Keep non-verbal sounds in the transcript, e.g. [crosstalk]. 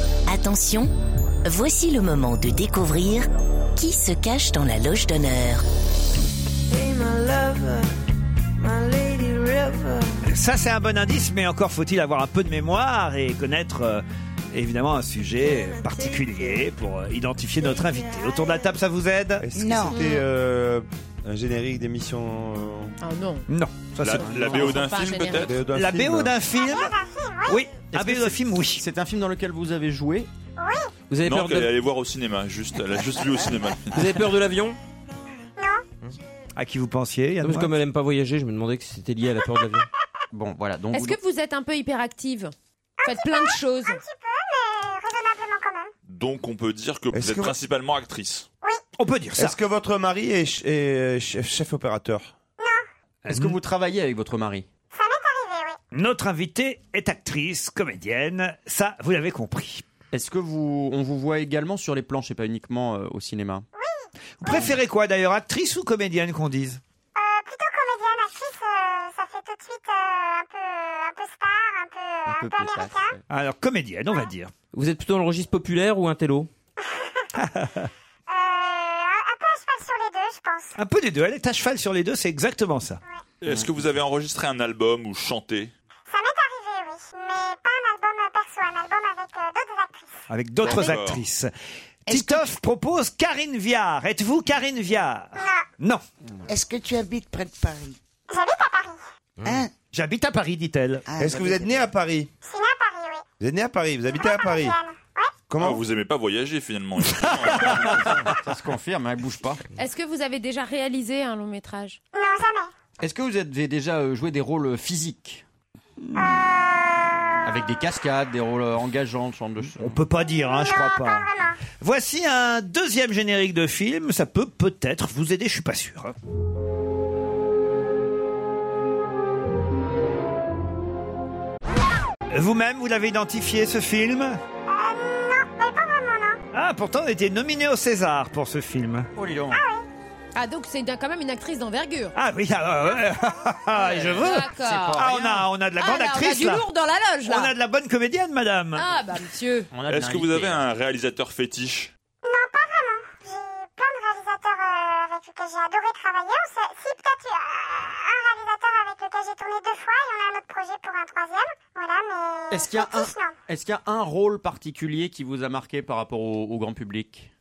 Attention, voici le moment de découvrir qui se cache dans la loge d'honneur. Be my lover, my lady river. Ça, c'est un bon indice, mais encore faut-il avoir un peu de mémoire et connaître euh, évidemment un sujet euh, particulier pour euh, identifier notre invité. Autour de la table, ça vous aide Est-ce que Non. c'était, euh, Un générique d'émission. Ah non. Non. Ça, La- c'est- la BO d'un Enfin, film, générique. peut-être La BO d'un film Oui, un BO d'un Ah, film, oui. C'est un film dans lequel vous avez joué Vous avez non, peur de- qu'elle est allée voir au cinéma. Juste, elle a juste vu au cinéma. Vous avez peur de l'avion À qui vous pensiez Parce que comme elle aime pas voyager, je me demandais que c'était lié à la peur de l'avion. [laughs] Bon, voilà. Donc Est-ce que vous êtes un peu hyperactive Vous Faites plein de choses. Donc, on peut dire que vous êtes que- principalement actrice. On peut dire ça. Est-ce que votre mari est, ch- est chef, chef opérateur Est-ce que vous travaillez avec votre mari Notre invitée est actrice, comédienne, [laughs] ça vous l'avez compris. Est-ce que vous, on vous voit également sur les planches et pas uniquement euh, au cinéma Vous préférez quoi d'ailleurs, actrice ou comédienne qu'on dise euh, Un peu pétasse. euh, Alors, comédienne, on va dire. Vous êtes plutôt dans le registre populaire ou [laughs] un télo Euh, Un peu des deux, elle est à cheval sur les deux, c'est exactement ça. Est-ce que vous avez enregistré un album ou chanté Avec d'autres D'accord. actrices. Titoff propose Karine Viard. Êtes-vous Karine Viard Non. Est-ce que tu habites près de Paris Hein J'habite à Paris, dit-elle. Ah, Est-ce que vous êtes né à Paris Vous êtes né à Paris, vous habitez à Paris. Comment Vous aimez pas voyager finalement. Ça se confirme, hein, elle bouge pas. Est-ce que vous avez déjà réalisé un long métrage Est-ce que vous avez déjà euh, joué des rôles physiques Avec des cascades, des rôles euh, engageants, ce genre de choses. On peut pas dire, hein, je crois pas. Voici un deuxième générique de film. Ça peut peut-être vous aider, je suis pas sûr. hein. Vous-même, vous l'avez identifié ce film Non, Ah, pourtant, on était nominé au César pour ce film. Oh, dis donc. Ah, donc c'est d'un- quand même une actrice d'envergure. Ah oui, ah, ouais, ouais. Ah, je veux. D'accord. C'est pas Ah, on rien. a, on a de la Ah, grande là, on a actrice. du là. lourd dans la loge, là. On a de la bonne comédienne, madame. Ah, bah, monsieur. Est-ce que vous avez hein. un réalisateur fétiche que euh, j'ai adoré travailler. On sait- si peut-être euh, un réalisateur avec lequel j'ai tourné deux fois, il y en a un autre projet pour un troisième. Voilà, mais Est-ce qu'il y a un, fétiche, non. est-ce qu'il y a un rôle particulier qui vous a marqué par rapport au, au grand public